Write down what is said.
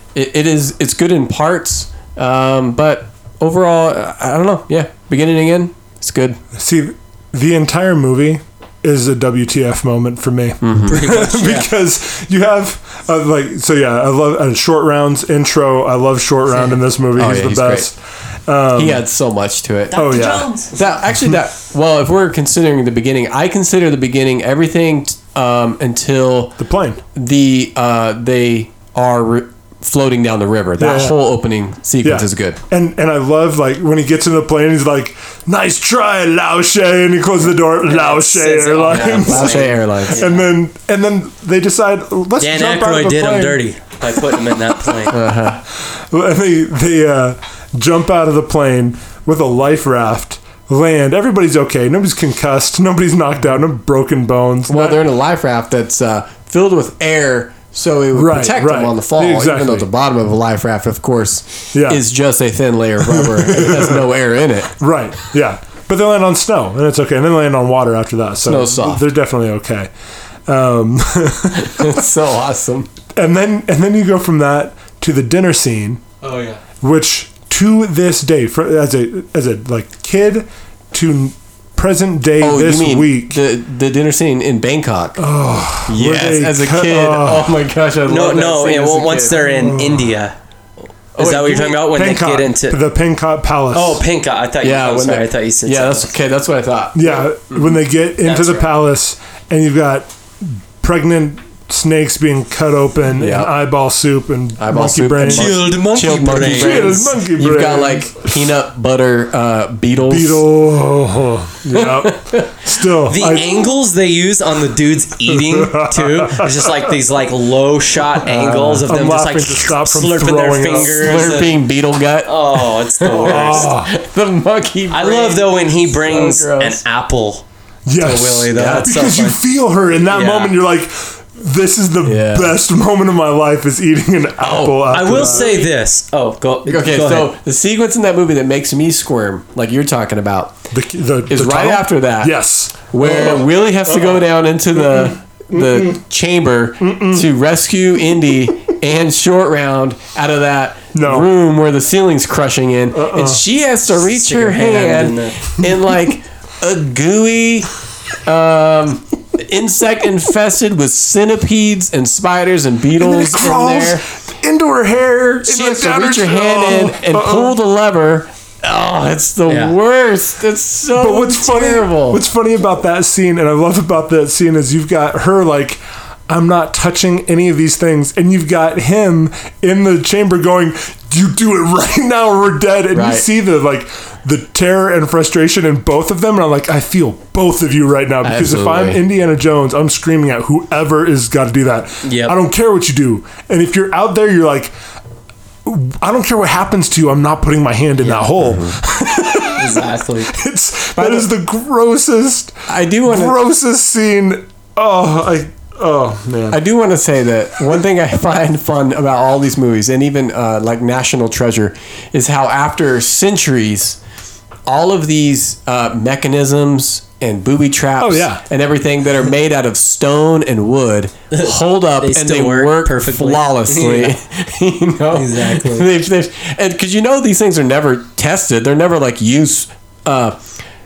It, it is it's good in parts, um, but overall, I I don't know. Yeah, beginning and end, it's good. See, the entire movie is a WTF moment for me. Pretty much. Yeah. because you have uh, like so yeah I love uh, short rounds intro I love short round in this movie Oh, he's yeah, the he's best he adds so much to it. oh yeah That actually, that well, if we're considering the beginning, I consider the beginning everything um, until the plane the uh, they are re- floating down the river. That Yeah. whole opening sequence yeah is good. and and I love like when he gets in the plane he's like nice try Lao Che and he closes the door Lao Che says it all Airlines down. Lao Che Airlines. and then and then they decide let's Dan jump out of Aykroyd the did plane him dirty by putting him in that plane. uh-huh. and they they uh, jump out of the plane with a life raft land everybody's okay nobody's concussed nobody's knocked out no broken bones Well, they're in a life raft that's uh, filled with air, so it would Right, protect right. them on the fall. Exactly. Even though the bottom of a life raft, of course, Yeah. is just a thin layer of rubber and has no air in it. Right. Yeah. But they land on snow, and it's okay. And then they land on water after that. So Snow's soft. they're definitely okay. Um, It's so awesome. and then and then you go from that to the dinner scene, Oh yeah. which to this day, for, as a as a like kid to present day Oh, this you mean week, the the dinner scene in Bangkok? Oh, yes. As a kid, oh. oh, my gosh, I No, love that scene Yeah, as a well, once kid. they're in India, is wait, that what you're talking about? When Pankot, they get into the Pankot Palace. oh Pinka, I thought. yeah, you, oh, when sorry, they- I thought you said. yeah, that's okay. That's what I thought. Yeah, when they get into That's the right. palace, and you've got pregnant snakes being cut open Yeah. and eyeball soup and Eyeball monkey soup brains. and Chilled monkey Chilled monkey brains. brains. Chilled monkey You've got like peanut butter uh, beetles. Beetle. Yeah. Still. The I- angles they use on the dudes eating too, it's just like these like low shot angles of I'm them just like stop from slurping their throwing up. fingers. and- Slurping beetle gut. oh, it's the worst. the monkey. I love though when he brings gross. an apple. yes. Willie, though. That's so because you feel her in that Yeah. moment. You're like, this is the Yeah. best moment of my life is eating an apple. I after will that. say this. Oh, go. Okay, go so ahead. the sequence in that movie that makes me squirm, like you're talking about, the, the, is the right tunnel? after that. Yes. where Willie has to go down into the the chamber to rescue Indy and Short Round out of that No. room where the ceiling's crushing in, and she has to reach Stick her, her hand hand, in in, like a gooey. Um, insect infested with centipedes and spiders and And then beetles it in there. into her hair. She has to reach her hand in and uh-uh. pull the lever. Oh, it's the Yeah. worst. It's so But what's terrible. funny? What's funny about that scene, and I love about that scene, is you've got her like, "I'm not touching any of these things," and you've got him in the chamber going, "You do it right now, or we're dead." And you see the like the terror and frustration in both of them, and I'm like, I feel both of you right now because if I'm Indiana Jones, I'm screaming at whoever is got to do that. Yep. I don't care what you do, and if you're out there, you're like. I don't care what happens to you. I'm not putting my hand in that hole. Exactly. It's that is the grossest, I do want grossest scene. Oh, I. Oh man. I do want to say that one thing I find fun about all these movies, and even uh, like National Treasure, is how after centuries, all of these uh, mechanisms and booby traps Oh, yeah. and everything that are made out of stone and wood hold up They and still they work work, perfectly. flawlessly. you know? Exactly. They've, they've, and because you know these things are never tested, they're never like used uh,